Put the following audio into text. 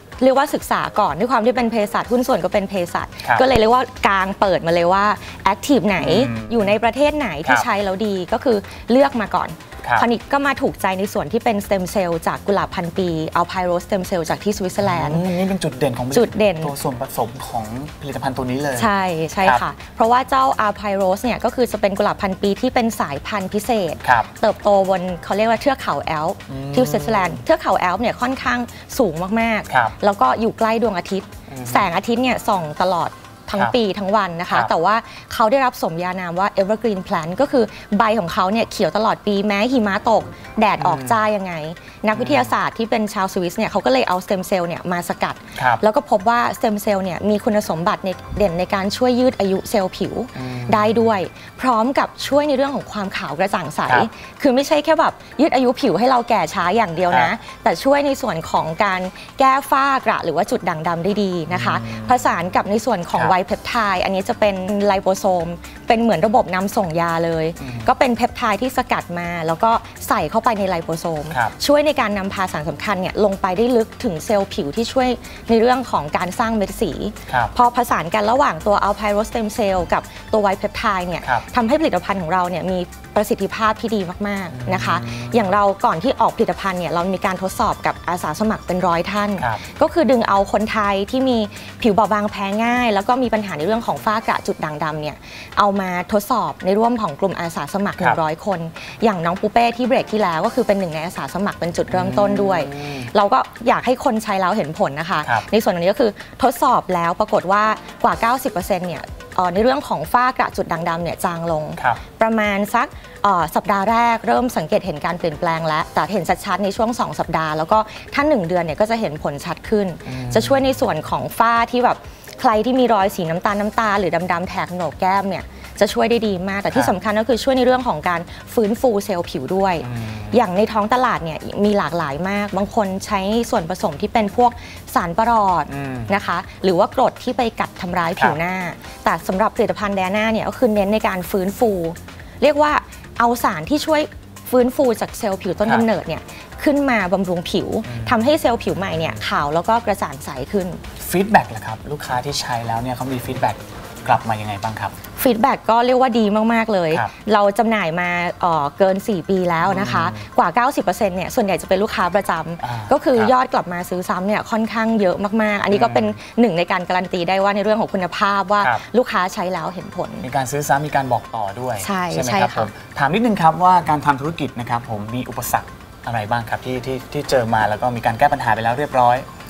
เรียกว่าศึกษาก่อนด้วยความที่เป็นเภสัชหุ้นส่วนก็เป็นเภสัชครับก็เลยเรียกว่ากลางเปิดมาเลยว่าแอคทีฟไหนอืมอยู่ในประเทศไหนที่ครับ ใช้แล้วดีก็คือเลือกมาก่อน ครับคราวนี้ก็มาถูกใจในส่วนที่เป็นสเต็มเซลล์จากกุหลาบพันปีเอาไพโรสเต็มเซลล์จากที่สวิตเซอร์แลนด์อืมนี่เป็นจุดเด่นของจุดเด่นตัวส่วนผสมของผลิตภัณฑ์ตัวนี้เลย ใช่ใช่ครับค่ะ เพราะว่าเจ้าอาร์ไพโรสเนี่ยก็คือจะเป็นกุหลาบพันปีที่เป็นสายพันธุ์พิเศษครับเติบโตบนเขาเรียกว่าเทือกเขาแอลป์อืมที่สวิตเซอร์แลนด์เทือกเขาแอลป์เนี่ยค่อนข้างสูงมากครับๆแล้วก็อยู่ใกล้ดวงอาทิตย์อืมแสงอาทิตย์เนี่ยส่องตลอด ทั้งครับปีทั้งวันนะครัคะบแต่ว่าเขาได้รับสมญานามว่า evergreen plant ก็คือใบของเขาเนี่ยเขียวตลอดปีแม้หิมะตก แดดออกจ้ายังไง นักวิทยาศาสตร์ที่เป็นชาวสวิสเนี่ยเขาก็เลยเอาสเต็มเซลล์เนี่ยมาสกัดครับแล้วก็พบว่าสเต็มเซลล์เนี่ยมีคุณสมบัติในเด่นในการช่วยยืดอายุเซลล์ผิวอืมได้ด้วย พร้อมกับช่วยในเรื่องของความขาวกระจ่างใสครับคือไม่ใช่แค่แบบยืดอายุผิวให้เราแก่ช้าอย่างเดียวนะ แต่ช่วยในส่วนของการแก้ฝ้ากระหรือว่าจุดด่างดำได้ดีนะคะ ผสานกับในส่วนของครับไวเพปไทด์อันนี้จะเป็นไลโปโซม เป็นเหมือนระบบนำส่งยาเลยอืมก็เป็นเพปไทด์ที่สกัดมา แล้วก็ใส่เข้าไปในไลโปโซมครับช่วยในการนำพาสารสำคัญเนี่ยลงไปได้ลึกถึงเซลล์ผิวที่ช่วยในเรื่องของการสร้างเม็ดสีครับพอผสานกันระหว่างตัวอัลไพโรสเต m มเซลล์กับตัวไวเพปไทด์เนี่ยครับทำให้ผลิตภัณฑ์ของเราเนี่ยมีประสิทธิภาพที่ดีมากๆนะคะ อย่างเราก่อนที่ออกผลิตภัณฑ์เนี่ยเรามีการทดสอบกับอาสาสมัครเป็นร้อยท่านครับก็คือดึงเอาคนไทยที่มีผิวบอบบางแพ้ง่าย แล้วก็มีปัญหาในเรื่องของฝ้ากระจุดด่างดำเนี่ยเอามาทดสอบในร่วมของกลุ่มอาสาสมัคร ครับ100 คน อย่างน้องปูเป้ที่เบรกที่แล้วก็คือเป็นหนึ่งในอาสาสมัครเป็นจุดเริ่มต้นด้วยอืมเราก็อยากให้คนใช้แล้วเห็นผลนะคะ ครับ ในส่วนตรงนี้ก็คือทดสอบแล้วปรากฏว่ากว่า 90%เนี่ยเอ่อในเรื่องของฝ้ากระจุดด่างดำเนี่ยจางลง ครับ ประมาณสักเอ่อสัปดาห์แรกเริ่มสังเกตเห็นการเปลี่ยนแปลงแล้ว แต่เห็นชัดๆในช่วง 2 สัปดาห์ แล้วก็ถ้า 1 เดือนเนี่ยก็จะเห็นผลชัดขึ้น จะช่วยในส่วนของฝ้าที่แบบ ใครที่มีรอยสีน้ำตาลน้ำตาลหรือดำๆแถกโหนกแก้มเนี่ยจะช่วยได้ดีมาก แต่ที่ครับสำคัญก็คือช่วยในเรื่องของการฟื้นฟูเซลล์ผิวด้วยอืมอย่างในท้องตลาดเนี่ยมีหลากหลายมาก บางคนใช้ส่วนผสมที่เป็นพวกสารประหลอดอืมนะคะ หรือว่ากรดที่ไปกัดทำร้ายผิวหน้า แต่สำหรับผลิตภัณฑ์แดน่าเนี่ยก็คือเน้นในการฟื้นฟู เรียกว่าเอาสารที่ช่วยฟื้นฟูจากเซลล์ผิวต้นครับกำเนิดเนี่ยขึ้นมาบำรุงผิวทำให้เซลล์ผิวใหม่เนี่ยขาวแล้วก็กระจ่างใสขึ้นส ฟีดแบ็กล่ะครับ ลูกค้าที่ใช้แล้วเนี่ยเขามีฟีดแบ็กกลับมายังไงบ้างครับฟีดแบ็กก็เรียกว่าดีมาก ๆ เลยครับเราจำหน่ายมาเอ่อเกิน 4 ปีแล้วนะคะ กว่า 90%เนี่ยส่วนใหญ่จะเป็นลูกค้าประจอ่าำก็คือครับยอดกลับมาซื้อซ้ำเนี่ยค่อนข้างเยอะมาก ๆ อันนี้ก็อืมเป็นหนึ่งในการการันตีได้ว่าในเรื่องของคุณภาพว่าครับลูกค้าใช้แล้วเห็นผล มีการซื้อซ้ำมีการบอกต่อด้วยใช่ไหมใช่ครับค่ะผมถามนิดนึงครับว่าการทำธุรกิจนะครับผมมีอุปสรรคอะไรบ้างครับที่ที่ที่เจอมาแล้วก็มีการแก้ปัญหาไปแล้วเรียบร้อย